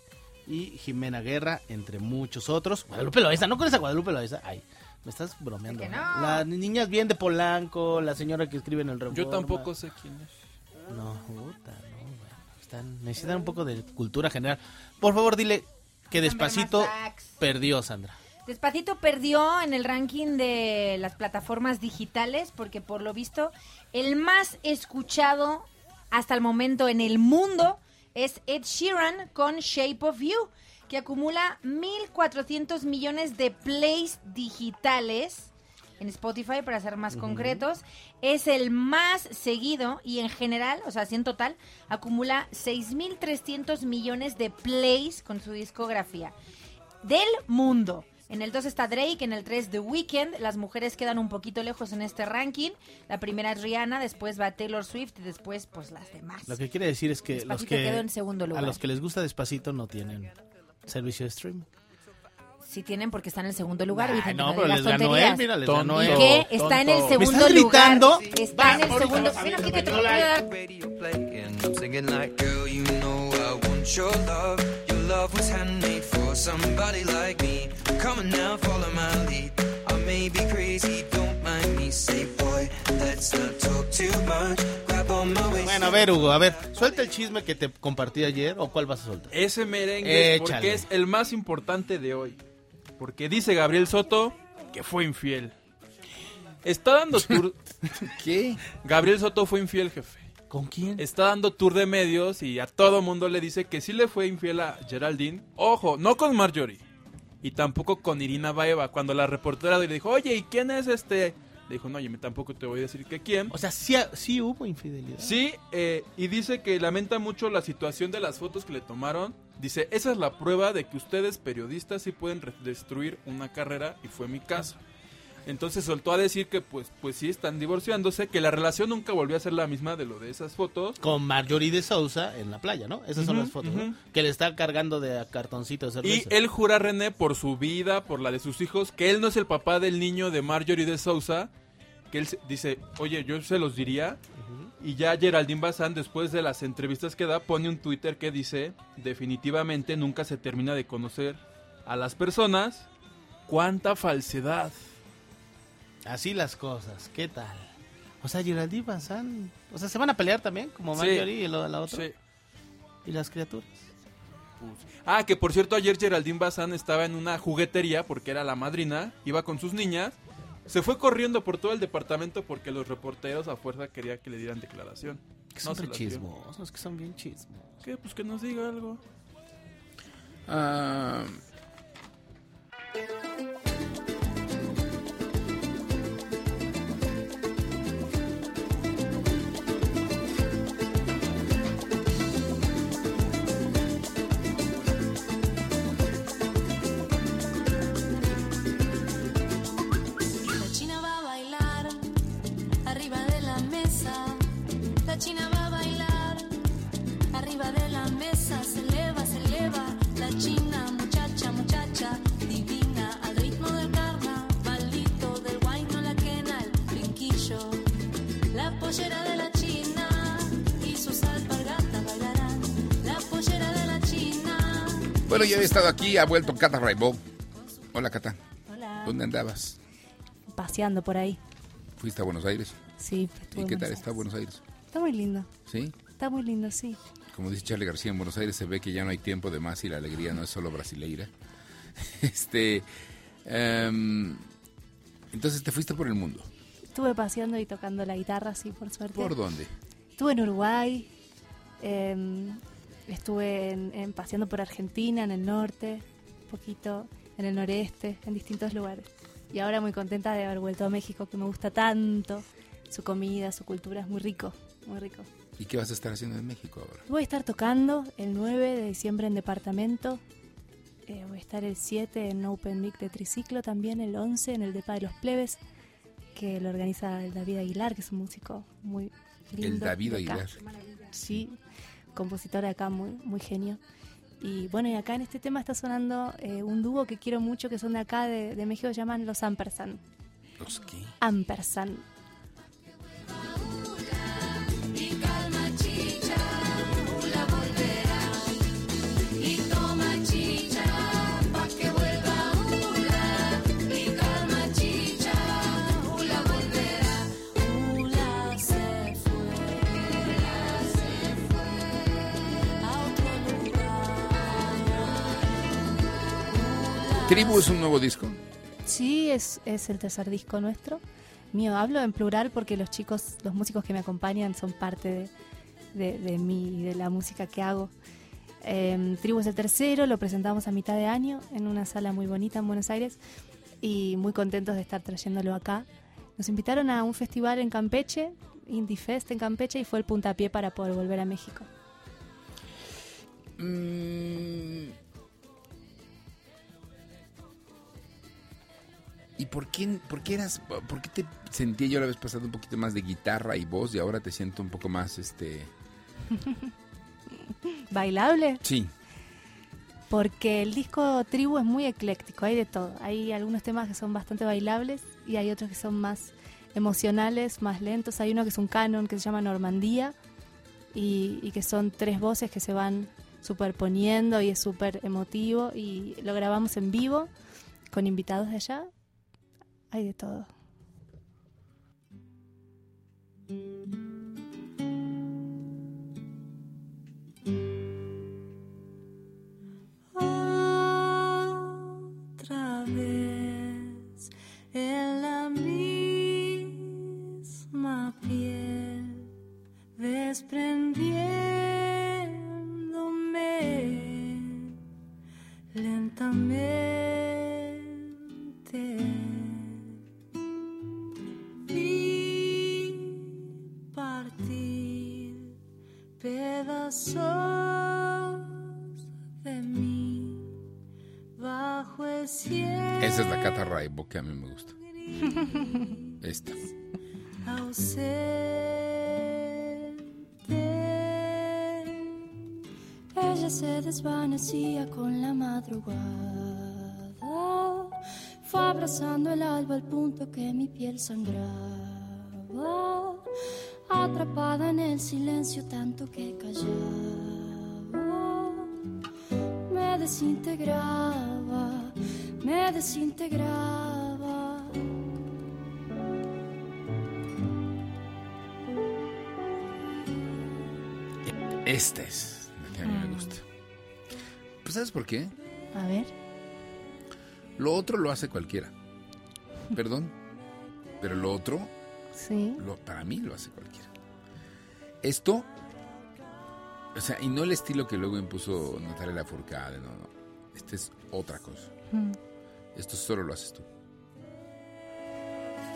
y Jimena Guerra, entre muchos otros. Guadalupe Loaesa, ¿no conoces a Guadalupe Loaesa? Ay, me estás bromeando. Que ¿no? no. Las niñas bien de Polanco, la señora que escribe en el Reforma. Yo tampoco sé quién es. No, puta, no, bueno, están, necesitan un poco de cultura general. Por favor, dile que despacito perdió, Sandra. Despacito perdió en el ranking de las plataformas digitales porque por lo visto el más escuchado hasta el momento en el mundo es Ed Sheeran con Shape of You, que acumula 1.400 millones de plays digitales en Spotify, para ser más concretos. Es el más seguido y en general, o sea, así en total, acumula 6.300 millones de plays con su discografía del mundo. En el 2 está Drake, en el 3 The Weeknd. Las mujeres quedan un poquito lejos en este ranking. La primera es Rihanna, después va Taylor Swift y después pues las demás. Lo que quiere decir es que los Despacito que quedó en segundo a los que les gusta despacito no tienen servicio de streaming. Sí tienen porque está en el segundo lugar. Ay, no, pero les ganó él, mira, les ganó ¿Y él. qué? Está en el Tonto. ¿Me segundo estás lugar. gritando? Está Va, en el segundo. Mira, metió la- radio playing. May be crazy, don't mind me. Say, boy, let's not talk too much. Grab on my waist. Bueno, a ver, Hugo, a ver, suelta el chisme que te compartí ayer o cuál vas a soltar. Ese merengue es Échale. porque es el más importante de hoy. Porque dice Gabriel Soto que fue infiel. Está dando tour. ¿Qué? Gabriel Soto fue infiel, jefe. ¿Con quién? Está dando tour de medios y a todo mundo le dice que sí le fue infiel a Geraldine. Ojo, no con Marjorie. Y tampoco con Irina Baeva. Cuando la reportera le dijo, oye, ¿y quién es este? Le dijo, no, yo tampoco te voy a decir que quién. O sea, sí, sí hubo infidelidad. Sí, eh, y dice que lamenta mucho la situación de las fotos que le tomaron. Dice, esa es la prueba de que ustedes periodistas sí pueden destruir una carrera y fue mi caso. Entonces soltó a decir que pues, pues sí están divorciándose, que la relación nunca volvió a ser la misma de lo de esas fotos. Con Marjorie de Sousa en la playa, ¿no? Esas son las fotos, ¿no? Que le está cargando de cartoncito de Y él jura a René por su vida, por la de sus hijos, que él no es el papá del niño de Marjorie de Sousa, que él dice, oye, yo se los diría. Y ya Geraldine Bazán, después de las entrevistas que da, pone un Twitter que dice, definitivamente nunca se termina de conocer a las personas. ¡Cuánta falsedad! Así las cosas, ¿qué tal? O sea, Geraldine Bazán... O sea, ¿se van a pelear también? Como Sí. Marjorie y la, la otra. Sí. ¿Y las criaturas? Ah, que por cierto, ayer Geraldine Bazán estaba en una juguetería porque era la madrina, iba con sus niñas, se fue corriendo por todo el departamento porque los reporteros a fuerza querían que le dieran declaración. Que son chismosos, que son bien chismosos. ¿Qué? Pues que nos diga algo. Ah, bueno, ya he estado aquí, ha vuelto Cata Raibó. Hola, Cata. Hola. ¿Dónde andabas? Paseando por ahí. ¿Fuiste a Buenos Aires? Sí, ¿Y qué tal está Buenos Aires? Está muy lindo. ¿Sí? Está muy lindo, sí. Como dice Charlie García, en Buenos Aires se ve que ya no hay tiempo de más y la alegría no es solo brasileira. Este. em, entonces te fuiste por el mundo. Estuve paseando y tocando la guitarra, sí, por suerte. ¿Por dónde? Estuve en Uruguay. em, estuve en, en- paseando por Argentina, en el norte, un poquito en el noreste, en distintos lugares. Y ahora muy contenta de haber vuelto a México, que me gusta tanto. Su comida, su cultura es muy rico, muy rico. ¿Y qué vas a estar haciendo en México ahora? Voy a estar tocando el 9 de diciembre en departamento. Eh, voy a estar el 7 en Open Mic de Triciclo, también el 11 en el Depa de los Plebes, que lo organiza el David Aguilar, que es un músico muy lindo. El David. Aguilar. Sí, compositor de acá, muy, muy genio. Y bueno, y acá en este tema está sonando eh, un dúo que quiero mucho, que son de acá, de, de México, llaman Los Ampersand. ¿Los qué? Ampersand. ¿Tribu es un nuevo disco? Sí, es, es el tercer disco nuestro. Mío, hablo en plural porque los chicos, los músicos que me acompañan son parte de, de, de mí y de la música que hago. Eh, Tribu es el tercero, lo presentamos a mitad de año en una sala muy bonita en Buenos Aires y muy contentos de estar trayéndolo acá. Nos invitaron a un festival en Campeche, Indie Fest en Campeche, y fue el puntapié para poder volver a México. Mm. ¿Y por qué, por qué eras, por qué te sentía yo la vez pasada un poquito más de guitarra y voz y ahora te siento un poco más, este... ¿Bailable? Sí. Porque el disco Tribu es muy ecléctico, hay de todo. Hay algunos temas que son bastante bailables y hay otros que son más emocionales, más lentos. Hay uno que es un canon que se llama Normandía y, y que son tres voces que se van superponiendo y es súper emotivo y lo grabamos en vivo con invitados de allá. Hay de todo. otra vez en la misma piel, desprendiéndome lentamente. De mí bajo el cielo. Esa es la Cata Raibo que a mí me gusta. Esta. Ella se desvanecía con la madrugada. Fue abrazando el alba al punto que mi piel sangraba. Atrapada en el silencio tanto que callaba. Me desintegraba, me desintegraba. Esta es la que a mí me gusta. Pues ¿sabes por qué? A ver. Lo otro lo hace cualquiera. Perdón. Pero lo otro, Sí. lo- para mí lo hace cualquiera. Esto, o sea, y no el estilo que luego impuso Natalia Lafourcade, no, no. Este es otra cosa. Mm. Esto solo lo haces tú.